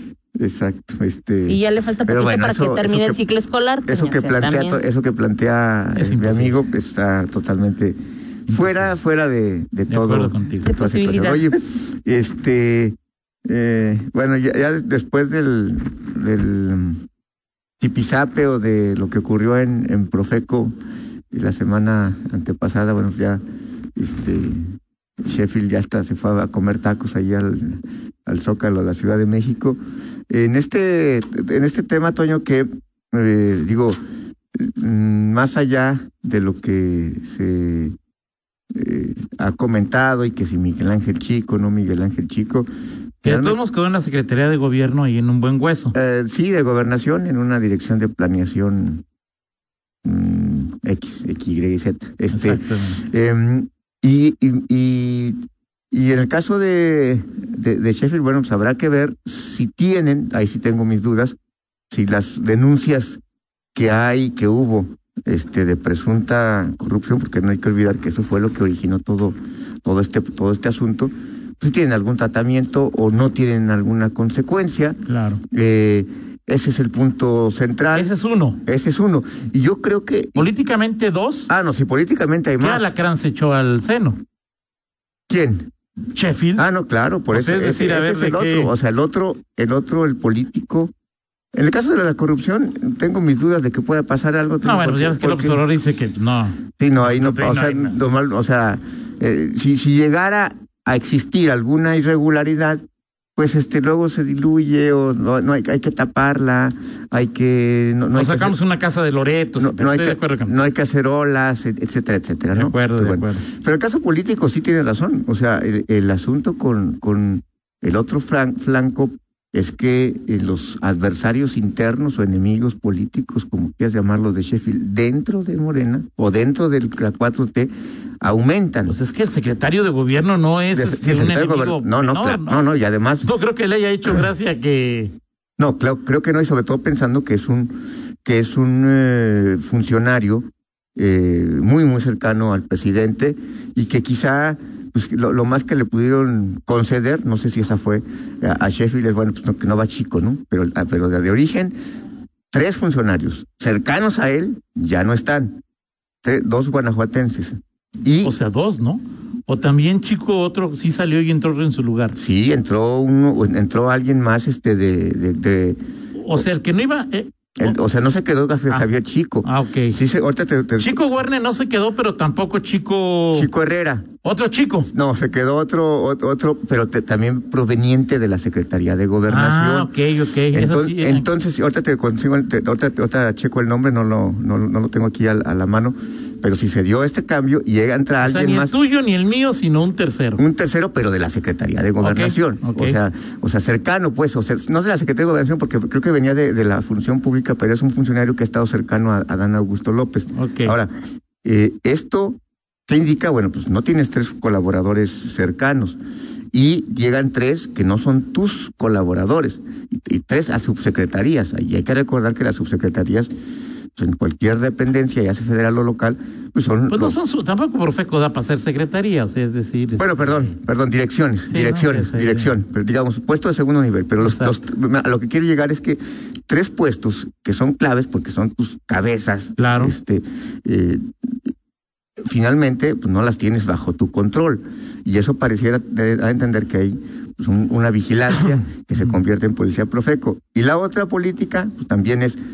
Exacto, este. Y ya le falta Pero poquito bueno, para eso- que termine eso el que- ciclo escolar. eso Toño, que o sea, plantea, también. to- eso que plantea Es eh, mi imposible. amigo pues, está totalmente fuera, fuera de, de, De todo. acuerdo contigo. de toda situación. Oye, este, eh, bueno, ya, ya después del, del mm, tipizape o de lo que ocurrió en, en Profeco la semana antepasada, bueno, ya, este, Sheffield ya hasta se fue a comer tacos ahí al, al Zócalo, a la Ciudad de México. En este, en este tema, Toño, que eh, digo, mm, más allá de lo que se eh, ha comentado y que si Miguel Ángel Chico, no Miguel Ángel Chico. Que de realmente- todos modos quedó en la Secretaría de Gobierno y en un buen hueso. eh, sí, de gobernación en una dirección de planeación mm, X, X, Y, Z. Este, Exactamente. Em, y, y, y, y en el caso de, de, de Sheffield, bueno, pues habrá que ver si tienen, ahí sí tengo mis dudas, si las denuncias que hay, que hubo, este, de presunta corrupción, porque no hay que olvidar que eso fue lo que originó todo, todo este, todo este asunto, si tienen algún tratamiento o no tienen alguna consecuencia. Claro. Eh, ese es el punto central. Ese es uno. Ese es uno. Y yo creo que. Políticamente dos. Ah, no, si políticamente hay ¿Qué más. alacrán se echó al seno? ¿Quién? Sheffield. Ah, no, claro, por O eso sea, es ese- decir, a ese ver, es ¿de el qué? otro, o sea, el otro, el otro, el político. En el caso de la corrupción, tengo mis dudas de que pueda pasar algo. no, bueno, pues porque- ya ves que el porque- observador dice que no. Sí, no, ahí no, Sí, o no, sea, ahí no. normal, o sea, eh, si, si llegara a existir alguna irregularidad, pues este luego se diluye o no, no hay, hay que taparla, hay que no, no Nos hay que hacer- sacamos una casa de Loreto. no, sí, no hay estoy de que, acuerdo. con- no hay que hacer olas, et- etcétera, etcétera. De ¿no? Pues acuerdo, Pero de acuerdo. Pero el caso político sí tiene razón. O sea, el, el asunto con, con el otro flan- flanco es que eh, los adversarios internos o enemigos políticos, como quieras llamarlos, de Sheffield, dentro de Morena o dentro de la 4T, aumentan. Pues es que el secretario de gobierno no es De- este, sí, el un secretario de enemigo. Gober- no, no, menor, claro, no, no, y además No creo que le haya hecho gracia que. No, claro, creo que no, y sobre todo pensando que es un, que es un eh, funcionario eh, muy, muy cercano al presidente y que quizá pues, lo, lo más que le pudieron conceder, no sé si esa fue a, a Sheffield, es bueno, pues no, que no va chico, ¿no? Pero, ah, pero de, de origen, tres funcionarios cercanos a él ya no están, Tre- dos guanajuatenses. Y O sea, dos, ¿no? O también chico otro sí salió y entró en su lugar. sí, entró uno, entró alguien más este de... de, de- O sea, el que no iba. eh, el- o sea, no se quedó Gabriel Ah. Javier Chico. ah, ok. Sí, se, ahorita te, te- Chico Werner no se quedó, pero tampoco Chico. Chico Herrera. Otro chico. No, se quedó otro, ot- otro, pero te- también proveniente de la Secretaría de Gobernación. Ah, ok, ok. Eso Entonces, sí, eh, entonces, ahorita te consigo, el- te- ahorita, ahorita checo el nombre, no lo, no, lo- no lo tengo aquí al- a, la mano, pero si se dio este cambio y llega, entra o sea, ni alguien el más, tuyo ni el mío, sino un tercero. un tercero, pero de la Secretaría de Gobernación. ok. O sea, o sea, cercano, pues, o sea, no de la Secretaría de Gobernación, porque creo que venía de, de la función pública, pero es un funcionario que ha estado cercano a, a Dan Augusto López. Ok. Ahora, eh, esto te indica, bueno, pues no tienes tres colaboradores cercanos y llegan tres que no son tus colaboradores y, y tres a subsecretarías. Y hay que recordar que las subsecretarías pues, en cualquier dependencia, ya sea federal o local, pues son... pues no los- son su, tampoco Profeco da para ser secretaría, o sea, es decir. bueno, perdón, perdón, direcciones, no, direcciones, pues, ahí- dirección, pero digamos, puesto de segundo nivel, pero los, los- a lo que quiero llegar es que tres puestos que son claves porque son tus cabezas, Claro. este, eh, finalmente pues, no las tienes bajo tu control y eso pareciera de- a entender que hay pues, un- una vigilancia que se convierte en policía profeco y la otra política pues, también es